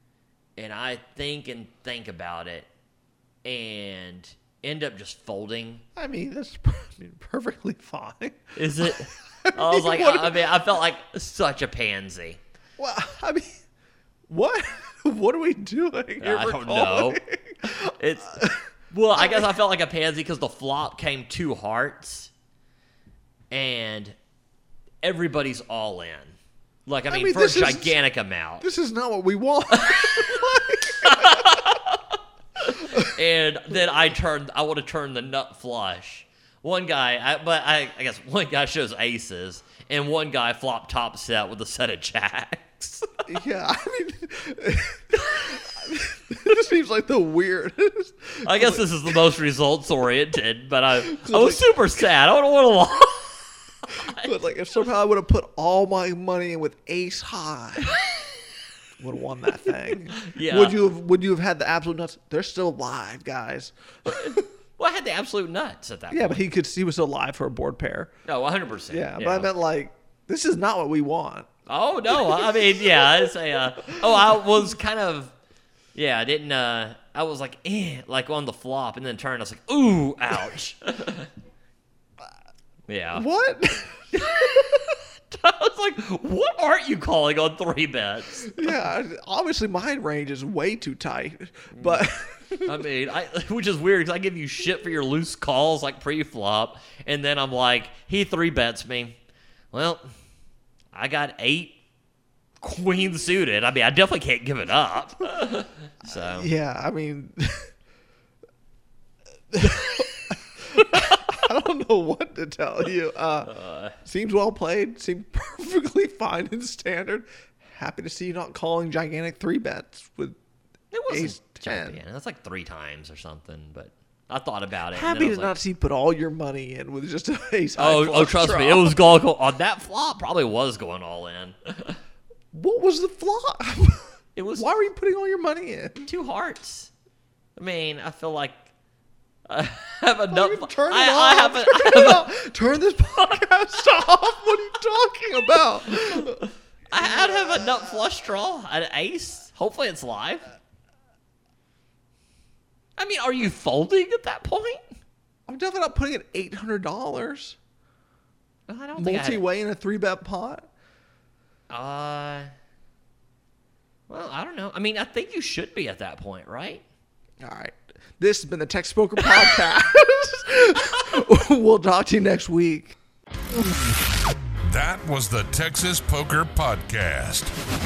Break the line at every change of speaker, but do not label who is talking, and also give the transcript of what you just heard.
and I think and think about it, and end up just folding.
I mean, that's I mean, perfectly fine.
Is it? I was like,
what-
I mean, I felt like such a pansy.
Well, I mean, what? What are we doing?
I don't know. It's well, I guess I felt like a pansy because the flop came two hearts, and everybody's all in. Like I mean,
mean,
for a
this is-
gigantic amount.
This is not what we want.
and then I turned. I would have turned the nut flush. One guy, I, but I, I guess one guy shows aces, and one guy flopped top set with a set of jacks.
yeah, I mean, this seems like the weirdest.
I guess this is the most results oriented, but I, I was
like-
super sad. I don't want to lie.
But like, if somehow I would have put all my money in with Ace High, would have won that thing.
Yeah.
Would you have? Would you have had the absolute nuts? They're still alive, guys.
Well, I had the absolute nuts at that.
Yeah,
point.
but he could. He was still alive for a board pair.
Oh, no, one hundred percent.
Yeah, but I meant like, this is not what we want.
Oh no! I mean, yeah, it's a. Uh, oh, I was kind of. Yeah, I didn't. uh I was like, eh, like on the flop, and then turned. I was like, ooh, ouch. yeah.
What?
I was like, what aren't you calling on three bets?
yeah, obviously my range is way too tight, but
I mean, I, which is weird because I give you shit for your loose calls like pre-flop, and then I'm like, he three bets me. Well, I got eight queen suited. I mean, I definitely can't give it up. so
yeah, I mean, I don't know what to tell you. Uh, seems well played. Seemed perfectly fine in standard. Happy to see you not calling gigantic three bets with
it wasn't
ace ten.
gigantic. That's like three times or something. But I thought about it.
Happy to
was
not
like,
see put all your money in with just a ace.
Oh, oh, trust me, it was going on uh, that flop. Probably was going all in.
What was the flop?
It was
Why were you putting all your money in?
two hearts. I mean, I feel like I have
Oh,
enough.
you turn it
I,
off.
I have a,
turn,
I
it
have a,
off. Turn this podcast off. What are you talking about?
I- I'd have a nut flush draw, an ace. Hopefully, it's live. I mean, are you folding at that point?
I'm definitely not putting in eight hundred dollars
I don't
multi way in a three bet pot.
Uh, well, I don't know. I mean, I think you should be at that point, right?
All right. This has been the Texas Poker Podcast. we'll talk to you next week.
That was the Texas Poker Podcast.